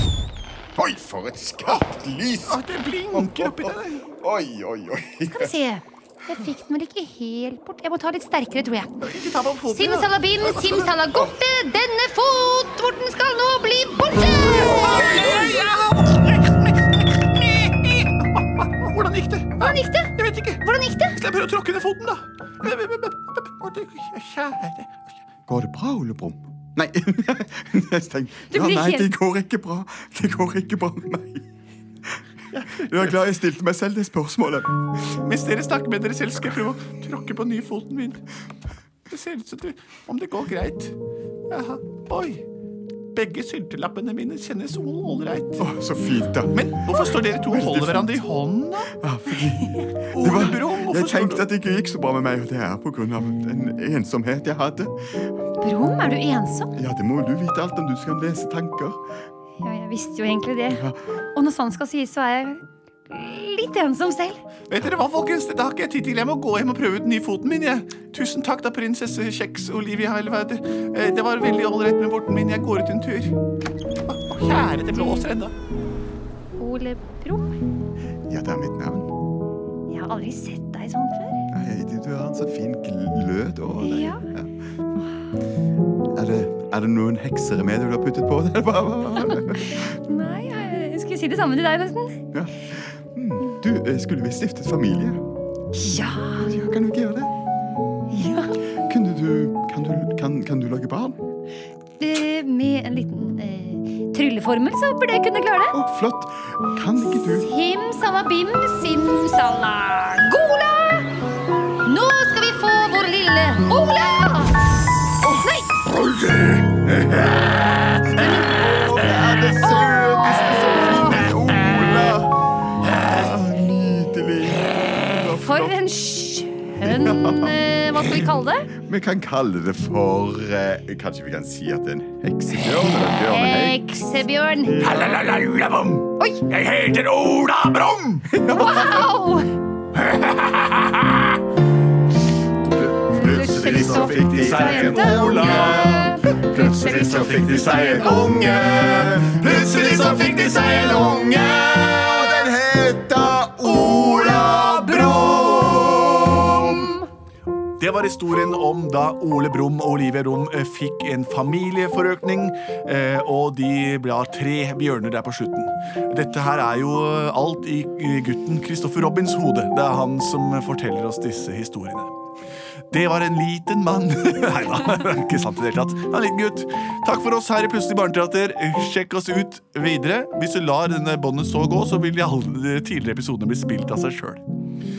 Oi, for et skarpt lys! At det blinker oppi der. Oi, oi, oi. Skal vi se. Jeg fikk den vel ikke helt bort. Jeg må ta litt sterkere, tror jeg. Ikke ta meg på foten. ja. Simsalabim, simsalagorte. Denne fotvorten skal nå bli borte! Hvordan gikk det? Hvordan gikk det? Jeg vet ikke. Hvordan gikk det? Skal jeg prøve å tråkke ned foten, da? Å, det- Kjære Går det bra, Ole Brumm? Nei, Stein. Du Ja, blir nei, helt- det går ikke bra. Det går ikke bra med meg. Jeg er glad jeg stilte meg selv det spørsmålet. Mens dere snakker med dere selv, skal jeg prøve å tråkke på den nye foten min. Det ser ut som det, om det går greit. Jaha. Oi. Begge syltelappene mine kjennes ålreit. Å, så fint, da. Men hvorfor står dere to og holder hverandre i hånden, da? Ja, fordi det Ole var, Brumm, hvorfor jeg står tenkte du- at det ikke gikk så bra med meg, og det er på grunn av den ensomhet jeg hadde. Brom, er du ensom? Ja, det må jo du vite alt om du skal lese tanker. Ja, jeg visste jo egentlig det. Og når sant skal sies, så er jeg litt ensom selv. Vet dere hva, folkens? Dette har ikke jeg tid til. Jeg må gå hjem og prøve ut den nye foten min. Jeg. Tusen takk, da, prinsesse Kjeks Olivia Helvete. Eh, Det var veldig ålreit med vorten min. Jeg går ut en tur. Å, Kjære, det blåser ennå. Ole Brumm. Ja, det er mitt navn. Jeg har aldri sett deg sånn før. Nei, du, du har en så fin glød over deg. Ja. Er, det, er det noen hekseremedier du har puttet på? det, eller hva- hva- hva? Nei, jeg skulle si det samme til deg, nesten. Ja. Mm, Du, eh, skulle vi stiftet familie? Ja. Ja, kan du ikke gjøre det? ja. Kunne du, kan, du, kan, kan du lage barn? Eh, Med en liten eh, trylleformel så burde jeg kunne klare Å, det. flott! Kan ikke du Simsalabim, simsalagola. Nå skal vi få vår lille Ola! Nei! Å, det er det søteste som finnes! Ola! Ja, Nydelig. Ja, For flott. en skjønn eh, Hva skal vi kalle det? Vi kan kalle det for eh, Kanskje vi kan si at det er en heksebjørn? Eller en bjørneheks? Heksebjørn. Oi! Jeg heter Ola Brumm! Wow! Plutselig så fikk de seg en Ola. Plutselig så fikk de seg en unge. Plutselig så fikk de seg en unge. Og den het da Ola Brå. Det Det var historien om da Ole Brumm og Olivia Rom eh, fikk en familieforøkning, eh, og de ble tre bjørner der på slutten. Dette her er jo eh, alt i i gutten Kristoffer Robins hode. Det er han som forteller oss disse historiene. Det var en liten mann. Nei da, det er ikke sant i det hele tatt. Han er en liten gutt. Takk for oss her i Plutselig barneteater. Sjekk oss ut videre. Hvis du lar denne båndet så gå, så vil de alle de tidligere episodene bli spilt av seg sjøl.